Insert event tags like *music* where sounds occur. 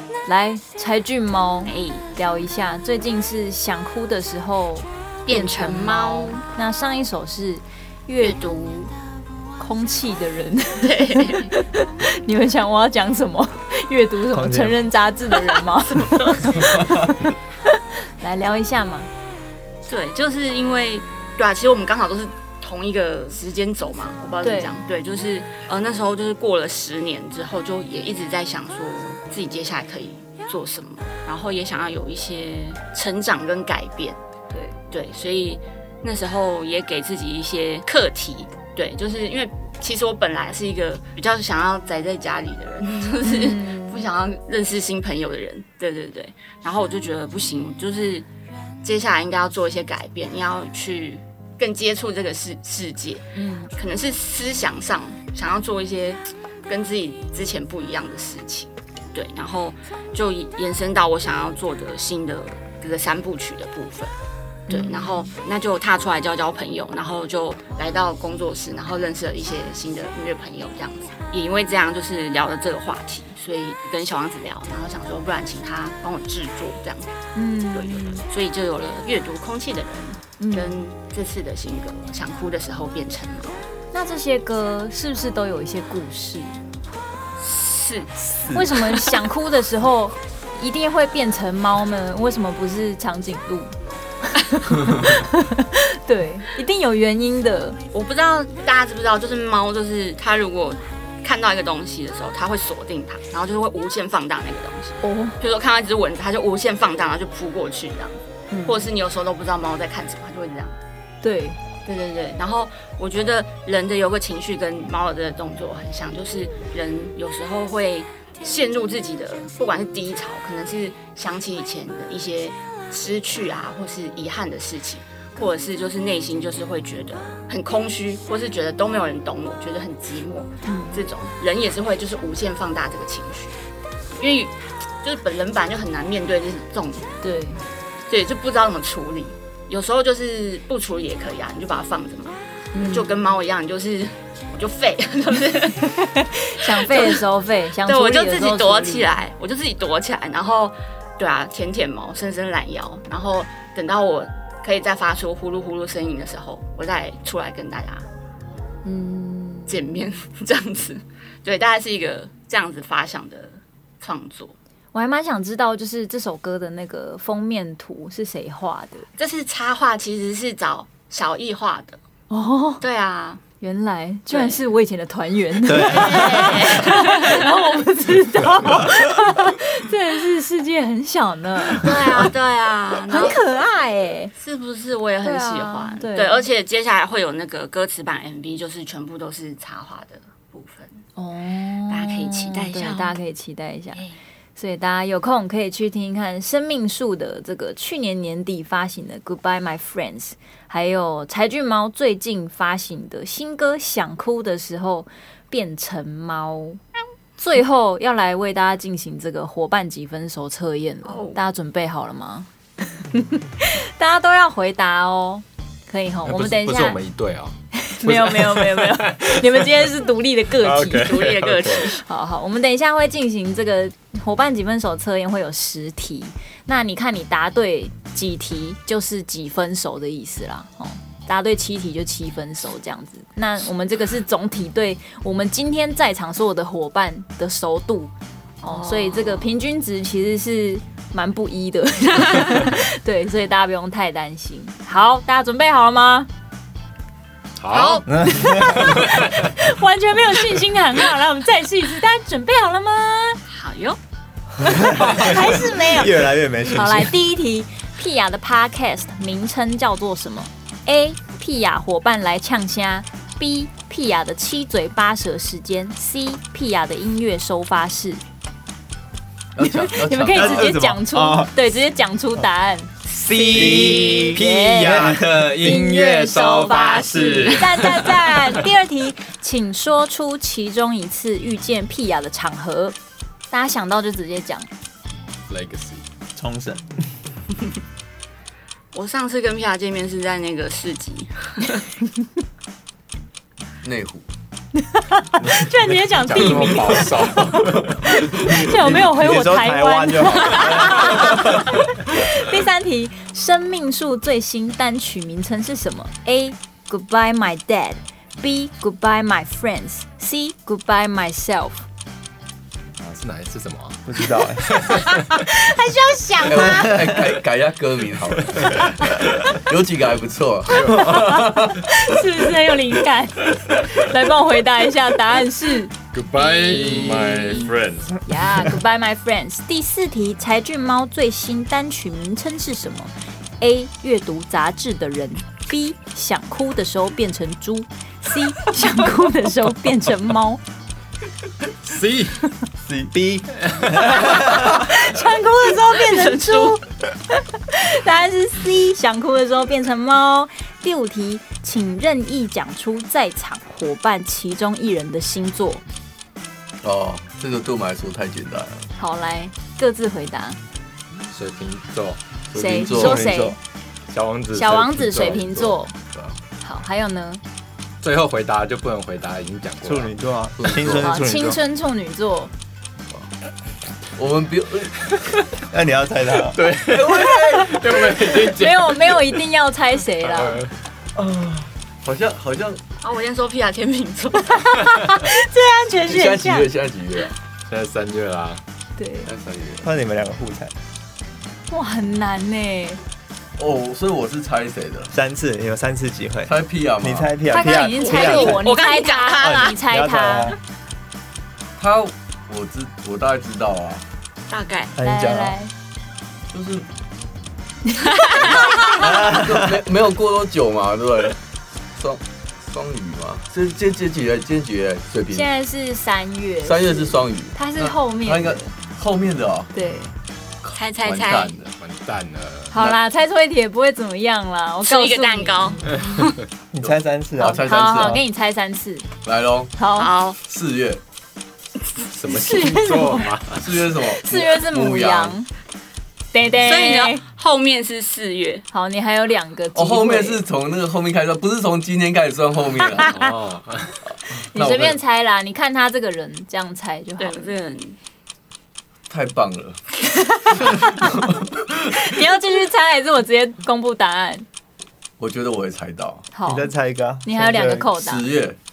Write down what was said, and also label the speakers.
Speaker 1: 来，柴俊猫
Speaker 2: 哎、
Speaker 1: 聊一下，最近是想哭的时候
Speaker 2: 变成猫，
Speaker 1: 那上一首是
Speaker 2: 阅读
Speaker 1: 空气的人， *laughs* 你们想我要讲什么？阅读什么
Speaker 3: 空气
Speaker 1: 成人杂志的人
Speaker 2: *laughs*
Speaker 1: 吗？ *laughs* 来聊一下嘛。
Speaker 2: 对，就是因为对啊，其实我们刚好都是同一个时间走嘛，我不知道怎么
Speaker 1: 对
Speaker 2: 讲。对，就是呃那时候就是过了十年之后，就也一直在想说自己接下来可以做什么，然后也想要有一些成长跟改变。
Speaker 1: 对
Speaker 2: 对，所以那时候也给自己一些课题。对，就是因为其实我本来是一个比较想要宅在家里的人， *laughs* 就是不想要认识新朋友的人。对对对，然后我就觉得不行，就是接下来应该要做一些改变，你要去更接触这个世世界。嗯，可能是思想上想要做一些跟自己之前不一样的事情。对，然后就延伸到我想要做的新的这个三部曲的部分。对，然后那就踏出来交交朋友，然后就来到工作室，然后认识了一些新的音乐朋友，这样子。也因为这样，就是聊了这个话题，所以跟小王子聊，然后想说，不然请他帮我制作这样子。
Speaker 1: 嗯，
Speaker 2: 对对对，所以就有了阅读空气的人，跟这次的新歌《想哭的时候变成了
Speaker 1: 那这些歌是不是都有一些故事？
Speaker 2: 是
Speaker 1: 为什么想哭的时候一定会变成猫呢？为什么不是长颈
Speaker 2: *laughs*
Speaker 1: 鹿？对，一定有原因的。
Speaker 2: 我不知道大家知不知道，就是猫，就是它如果看到一个东西的时候，它会锁定它，然后就是会无限放大那个东西。
Speaker 1: 哦，
Speaker 2: 比如说看到一只蚊子，它就无限放大，然后就扑过去这样。或者是你有时候都不知道猫在看什么，它就会这样。
Speaker 1: 对，
Speaker 2: 对对对，然后我觉得人的有个情绪跟猫的动作很像，就是人有时候会陷入自己的，不管是低潮，可能是想起以前的一些失去啊，或是遗憾的事情，或者是就是内心就是会觉得很空虚，或是觉得都没有人懂我，觉得很寂寞，这种人也是会就是无限放大这个情绪，因为就是本人本来就很难面对这种
Speaker 1: 对，
Speaker 2: 对，就不知道怎么处理。有时候就是不处理也可以啊，你就把它放着嘛，
Speaker 1: 嗯
Speaker 2: 就跟猫一样，你就是我就废， *laughs* 就是
Speaker 1: 想废的时候废，想
Speaker 2: 对
Speaker 1: 处
Speaker 2: 我
Speaker 1: 理
Speaker 2: 就
Speaker 1: 的
Speaker 2: 自
Speaker 1: 时候
Speaker 2: 己躲
Speaker 1: 处理
Speaker 2: 起。来，我就自己躲起来，然后对啊，舔舔毛，伸伸懒腰，然后等到我可以再发出呼噜呼噜声音的时候，我再出来跟大家嗯见面 *laughs* 这样子。对，大概是一个这样子发想的创作。
Speaker 1: 我还蛮想知道，就是这首歌的那个封面图是谁画的
Speaker 2: 这是插画，其实是找小易画的。
Speaker 1: 哦。
Speaker 2: 对啊，
Speaker 1: 原来居然是我以前的团员， *laughs*
Speaker 3: 对，
Speaker 1: 然后我不知道， *laughs* 真的是世界很小呢，
Speaker 2: 对啊，对啊，然
Speaker 1: 很
Speaker 2: 后
Speaker 1: 可爱哎。
Speaker 2: 是不是我也很喜欢？
Speaker 1: 对啊对
Speaker 2: 而且接下来会有那个歌词版 MV，就是全部都是插画的部分。
Speaker 1: 哦，
Speaker 2: 大家可以期待一下
Speaker 1: 对
Speaker 2: 哦
Speaker 1: 大家可以期待一下
Speaker 2: 哎。
Speaker 1: 所以大家有空可以去听听看生命树的这个去年年底发行的《Goodbye My Friends》，还有柴俊猫最近发行的新歌《想哭的时候变成猫》。最后要来为大家进行这个伙伴级分手测验了
Speaker 2: 哦
Speaker 1: 大家准备好了吗？ *laughs* 大家都要回答哦，可以哈。我
Speaker 4: 那哎不
Speaker 1: 们
Speaker 4: 是
Speaker 1: 等一
Speaker 4: 不是我
Speaker 1: 下，
Speaker 4: 们一队哦，
Speaker 1: 没有没有没有没有，你们今天是独立的
Speaker 4: 啊
Speaker 1: 个体。
Speaker 2: 独立的个体，
Speaker 1: 好好，我们等一下会进行这个伙伴几分手测验，会有十题。那你看你答对几题就是几分熟的意思啦，哦。答对七题就七分熟这样子，那我们这个是总体对我们今天在场所有的伙伴的熟度哦，所以这个平均值其实是蛮不一的， *laughs* 对，所以大家不用太担心。好，大家准备好了吗？ *laughs*
Speaker 4: 好，
Speaker 1: 完全没有信心的喊话，来，我们再试一次，大家准备好了吗？
Speaker 2: 好哟，
Speaker 1: 还是没有。
Speaker 3: 越来越没信
Speaker 1: 好，
Speaker 3: 心。
Speaker 1: 来第一题，屁雅的 podcast 名称叫做什么？A. 屁屁雅伙伴来呛虾；B. 屁雅的七嘴八舌时间；C. 屁雅的音乐收发室。
Speaker 5: 要讲，要
Speaker 1: 你
Speaker 5: 讲
Speaker 1: 们可以
Speaker 3: 那
Speaker 1: 直
Speaker 3: 是
Speaker 1: 接
Speaker 3: 什么
Speaker 1: 讲出
Speaker 3: 哦，
Speaker 1: 对，直接讲出答案。
Speaker 4: C P 雅的音乐收发室。
Speaker 1: 赞赞赞！ *laughs* 第二题，请说出其中一次遇见屁雅的场合。大家想到就直接讲。
Speaker 4: Legacy
Speaker 3: 冲绳，
Speaker 2: 我上次跟皮亚见面是在那个市集，
Speaker 5: 呃内湖，
Speaker 1: 居然直接讲
Speaker 4: 讲
Speaker 1: 地
Speaker 4: 这么
Speaker 1: 名，
Speaker 4: 保守，
Speaker 1: 竟然没有回
Speaker 3: 你
Speaker 1: 我
Speaker 3: 说
Speaker 1: 台
Speaker 3: 台
Speaker 1: 湾
Speaker 3: 湾。就好。 *laughs*
Speaker 1: 第三题，生命树最新单曲名称是什么？A. Goodbye My Dad。B. Goodbye My Friends。C. Goodbye Myself。 *laughs*
Speaker 4: 啊是哪一次什么啊？
Speaker 3: 不知道哎，
Speaker 6: 还需要想
Speaker 5: 哎我哎改改一下歌名好了，有几个还不错，
Speaker 1: 是不是很有灵感？ *laughs* 来帮我回答一下，答案是
Speaker 4: Goodbye, my friends。
Speaker 1: 呀、yeah,，Goodbye My Friends。第四题，柴俊猫最新单曲名称是什么？A. 阅读杂志的人。B. 想哭的时候变成猪。C. 想哭的时候变成猫。
Speaker 4: C
Speaker 3: C B
Speaker 1: 想哭的时候变成猪。 *laughs* 答案是 C，想哭的时候变成猫。第五题，请任意讲出在场伙伴其中一人的星座。
Speaker 5: 哦，这个对我们来说太简单了，
Speaker 1: 好，来各自回答，
Speaker 4: 水瓶座，
Speaker 1: 谁
Speaker 5: 水瓶座
Speaker 1: 说
Speaker 4: 水瓶
Speaker 1: 谁
Speaker 4: 座？小王子，
Speaker 1: 小王子水瓶座。
Speaker 5: 对吧
Speaker 1: 好，还有呢？
Speaker 4: 最后回答就不能回答，已经讲过
Speaker 3: *laughs* 处
Speaker 4: 了。
Speaker 3: 女座啊
Speaker 5: 处女，座
Speaker 3: 青春
Speaker 1: 好，
Speaker 3: 处
Speaker 1: 哦青
Speaker 3: 女座。
Speaker 1: 春处女座。
Speaker 5: 我们不用，呃
Speaker 3: 那你要猜他哦？
Speaker 4: 对， *laughs* 对，我们已经
Speaker 1: 没
Speaker 4: 讲
Speaker 1: 有没有一定要猜谁 *laughs* 啦，
Speaker 4: 了。
Speaker 5: 好像好像
Speaker 2: 哦，我先说皮亚天秤座，
Speaker 1: 安全
Speaker 5: 现
Speaker 1: 选
Speaker 5: 在几
Speaker 1: 项
Speaker 5: 月？现在几月啊？
Speaker 4: 现在三月啦，
Speaker 1: 对，
Speaker 5: 现在三月。
Speaker 3: 那你们两个互猜
Speaker 1: 哇，很难呢。
Speaker 5: 哦，所以我是猜谁的？
Speaker 3: 三次，你有三次机会。
Speaker 5: 猜 P 啊？
Speaker 3: 你猜 P
Speaker 1: 他
Speaker 3: 啊？P
Speaker 1: 刚
Speaker 3: 啊
Speaker 1: 刚已经猜过我，
Speaker 2: 我刚
Speaker 1: 猜
Speaker 2: 刚讲他
Speaker 1: 他，
Speaker 2: 啦
Speaker 1: 你猜他
Speaker 3: 他。，
Speaker 5: 他，我知我大概知道啊，
Speaker 2: 大概
Speaker 3: 那
Speaker 1: 来
Speaker 3: 你讲
Speaker 1: 来
Speaker 3: 啊
Speaker 1: 来，
Speaker 5: 就是没没有过多久嘛，对不对？双双鱼嘛，这这这几月？这几月？水
Speaker 1: 现
Speaker 5: 瓶。
Speaker 1: 在是三月，
Speaker 5: 三月是双鱼，
Speaker 1: 他是后面的
Speaker 5: 那他应该后面的哦，
Speaker 1: 对。
Speaker 2: 猜猜
Speaker 5: 完
Speaker 2: 猜
Speaker 5: 蛋，了。
Speaker 4: 完蛋了。
Speaker 1: 好啦，猜错一题也不会怎么样啦。我告
Speaker 2: 吃
Speaker 1: 诉
Speaker 2: 一
Speaker 1: 你
Speaker 2: 个蛋。糕。
Speaker 3: 你猜三次
Speaker 5: 好，
Speaker 3: 啊？
Speaker 5: 猜三次
Speaker 1: 好好，
Speaker 5: 啊
Speaker 1: 给，你猜三次。
Speaker 5: 来喽，
Speaker 1: 好，
Speaker 2: 好，
Speaker 5: 四月，
Speaker 4: 什么星
Speaker 1: *laughs*
Speaker 4: 座嘛？
Speaker 5: 四月是什么？
Speaker 1: 四月是母羊，。对对。
Speaker 2: 所以你的后面是四月，
Speaker 1: 好，你还有两个机会。
Speaker 5: 哦，后面是从那个后面开始算，不是从今天开始算后面啊。
Speaker 1: *laughs*
Speaker 4: 哦，
Speaker 1: 你随便猜啦，你看他这个人这样猜就好
Speaker 2: 对，我
Speaker 1: 了。
Speaker 2: 这个人
Speaker 5: 太棒
Speaker 1: *laughs*
Speaker 5: 了，
Speaker 1: 你要继续猜，还是我直接公布答案？
Speaker 5: 我觉得我会猜到。
Speaker 1: 好
Speaker 3: 你，再猜一个啊。
Speaker 1: 你还有两个扣打
Speaker 5: 十月